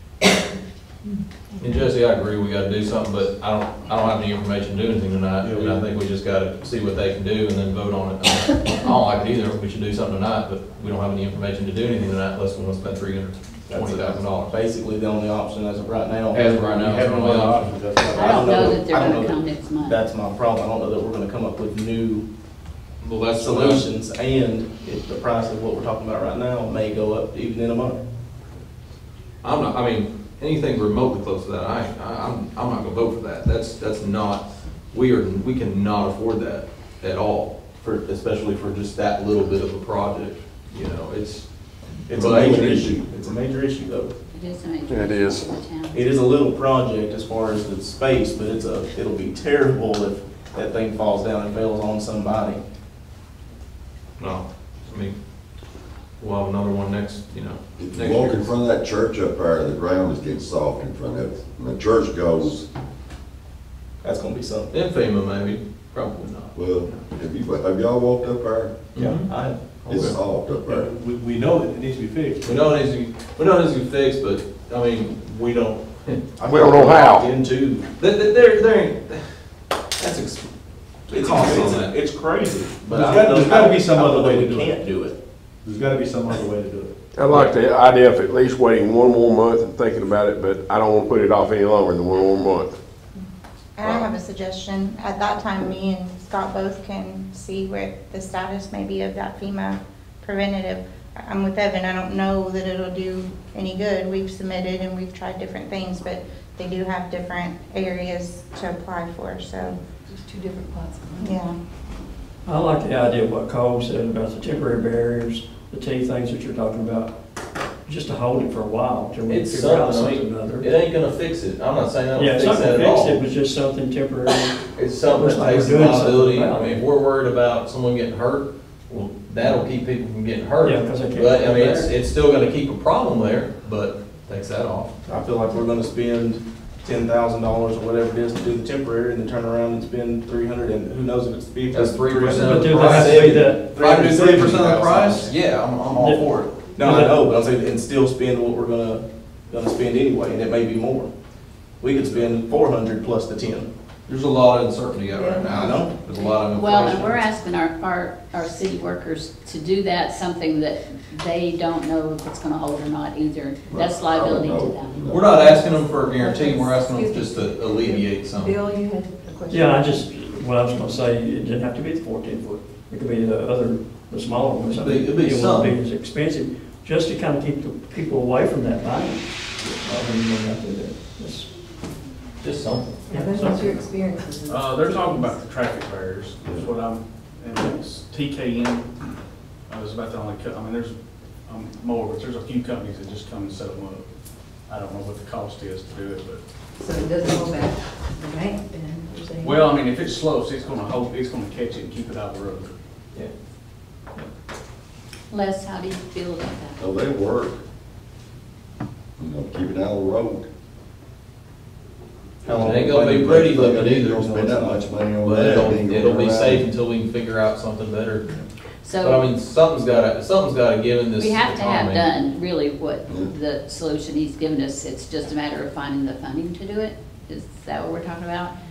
And Jesse, I agree, we gotta do something, but I don't, I don't have any information to do anything tonight, and I think we just gotta see what they can do and then vote on it. I don't like it either, we should do something tonight, but we don't have any information to do anything tonight unless we wanna spend three hundred twenty thousand dollars. Basically, the only option as of right now. As of right now, You have it's no only other option. options, that's I don't know that they're I don't gonna know come that- next month. That's my problem. I don't know that we're gonna come up with new Well, that's solutions, and if the price of what we're talking about right now may go up even in a month. I'm not, I mean, anything remotely close to that, I, I, I'm, I'm not gonna vote for that. That's, that's not, we are, we cannot afford that at all, for, especially for just that little bit of a project, you know, it's. It's a But- major issue. It's a major issue, though. It is a major. It is. issue for the town. It is a little project as far as the space, but it's a, it'll be terrible if that thing falls down and fails on somebody. No, I mean, we'll have another one next, you know. If next you walk year. in front of that church up there, the ground is getting soft in front of it. When the church goes, That's gonna be something. In FEMA, maybe, probably not. well, have you, have y'all walked up there? Yeah, mm-hmm. I, It's soft up Yeah, there. We, we know that it needs to be fixed. We know it needs to, be- we know it needs to be fixed, but, I mean, we don't, I We don't know how. locked Into, there, there, there ain't, that's ex, it's, cost it's, it's crazy, but There's I gotta- don't know. there's gotta be some other way we to do it. Can't do it. There's gotta be some other way to do it. I like the idea of at least waiting one more month and thinking about it, but I don't want to put it off any longer than one more month. And I have a suggestion. At that time, me and Scott both can see where the status may be of that FEMA preventative. I'm with Evan. I don't know that it'll do any good. We've submitted and we've tried different things, but they do have different areas to apply for, so, Just two different pots. of money. yeah. I like the idea of what Cole said about the temporary barriers, the T things that you're talking about, just to hold it for a while till we It's figure out something, I something mean, other. it ain't gonna fix it, I'm not saying that'll Yeah, it's fix not that gonna at fix it, all. but just something temporary. It's something Looks that like takes we're doing liability, I about it. mean, if we're worried about someone getting hurt, well, that'll keep people from getting hurt. Yeah, 'cause they can't But, I go mean, it's, there. it's still gonna keep a problem there, but takes that off. I feel like we're gonna spend ten thousand dollars or whatever it is to do the temporary and then turn around and spend three hundred and who knows if it's fifty. That's 3% But of the do they have to that, If I do three percent of the price, yeah, I'm, I'm all for it. No, I know, but I'm saying, and still spend what we're gonna, gonna spend anyway, and it may be more. We could spend four hundred plus the ten. There's a lot of uncertainty out right now. I know. There's a lot of Well, and we're asking our, our, our city workers to do that, something that they don't know if it's gonna hold or not either. That's liability to them. We're not asking them for a guarantee, we're asking them just to alleviate some. Bill, you had a question? yeah, I just, what I was gonna say, it didn't have to be the fourteen foot. It could be the other, the smaller ones. I It'd be- mean, it'd be It won't be as expensive, just to kind of keep the people away from that buying. I mean, you don't have to do that. It's- Just something. Evan, what's your experiences? in- Uh, they're talking about the traffic barriers, is what I'm, and it's TKN, uh, is about the only, co- I mean, there's, um, more, but there's a few companies that just come and set them up. I don't know what the cost is to do it, but, So it doesn't go back to the bank then, you're saying? well, I mean, if it slopes, it's gonna hold, it's gonna catch it and keep it out of the road. Yeah. Les, how do you feel about that? Oh, they work. You know, keep it out of the road. How It ain't gonna be we pretty looking either, Don't spend that much money on But that. it'll, Ain't gonna it'll be run safe until we can figure out something better. But I So mean, something's gotta, something's gotta give in this we have to have economy. done really what the solution he's given us. It's just a matter of finding the funding to do it. Is that what we're talking about?